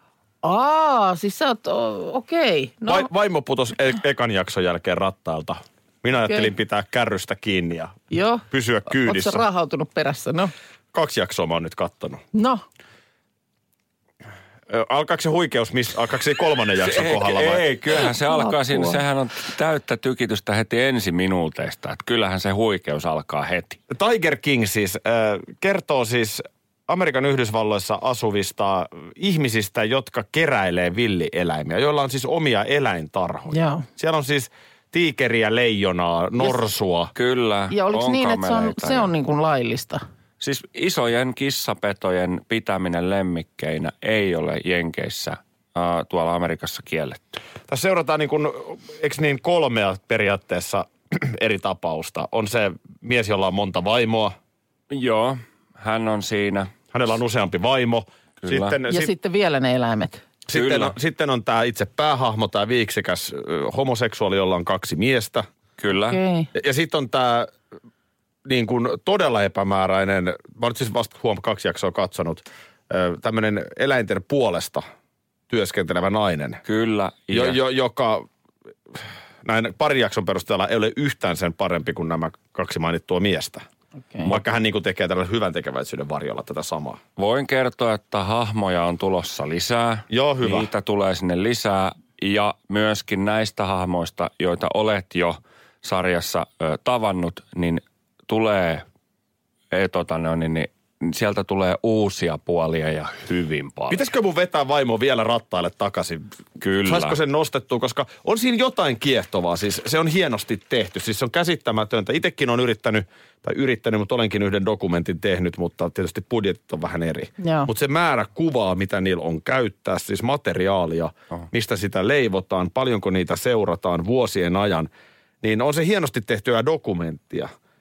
Aa, siis sä oot, o- okei. Okay. No. No, Vai, vaimo putosi e- ekan jakson jälkeen rattailta. Minä ajattelin pitää kärrystä kiinni ja joo. pysyä kyydissä. Oot sä raahautunut perässä, no. Kaksi jaksoa mä oon nyt kattonut. No, Ö, Alkaako se huikeus, miss, alkaako se kolmannen jakson kohdalla vai? Ei, kyllähän se alkaa siinä. Apua. Sehän on täyttä tykitystä heti ensi minuuteista. Että kyllähän se huikeus alkaa heti. Tiger King siis äh, kertoo siis Amerikan Yhdysvalloissa asuvista ihmisistä, jotka keräilee villieläimiä, joilla on siis omia eläintarhoja. Joo. Siellä on siis tiikeriä, leijonaa, norsua. Kyllä. ja oliko on niin, että se on, kameleita se ja- on niin kuin laillista? Siis isojen kissapetojen pitäminen lemmikkeinä ei ole Jenkeissä äh, tuolla Amerikassa kielletty. Tässä seurataan niin kuin, eikö niin kolmea periaatteessa eri tapausta. On se mies, jolla on monta vaimoa. Joo, hän on siinä. Hänellä on useampi vaimo. Kyllä. Sitten, Ja sit, sitten vielä ne eläimet. sitten, Kyllä. on, sitten on tämä itse päähahmo, tämä viiksikäs ö, homoseksuaali, jolla on kaksi miestä. Kyllä. Okei. Okay. Ja, ja sitten on tämä niin kuin todella epämääräinen, mä oon nyt siis vasta huom kaksi jaksoa katsonut, tämmöinen eläinten puolesta työskentelevä nainen, Kyllä. jo, ja- jo, joka näin pari jakson perusteella ei ole yhtään sen parempi kuin nämä kaksi mainittua miestä. Okay. Vaikka hän niin kuin tekee tällä hyvän tekeväisyyden varjolla tätä samaa. Voin kertoa, että hahmoja on tulossa lisää. Joo, hyvä. Niitä tulee sinne lisää. Ja myöskin näistä hahmoista, joita olet jo sarjassa ö, tavannut, niin tulee, e, tota, no, niin, niin, sieltä tulee uusia puolia ja hyvin paljon. Pitäisikö mun vetää vaimo vielä rattaille takaisin? Kyllä. Saisiko sen nostettua, koska on siinä jotain kiehtovaa. Siis se on hienosti tehty. Siis se on käsittämätöntä. Itekin on yrittänyt, tai yrittänyt, mutta olenkin yhden dokumentin tehnyt, mutta tietysti budjetit on vähän eri. Joo. Mutta se määrä kuvaa, mitä niillä on käyttää, siis materiaalia, Oho. mistä sitä leivotaan, paljonko niitä seurataan vuosien ajan, niin on se hienosti tehtyä dokumenttia.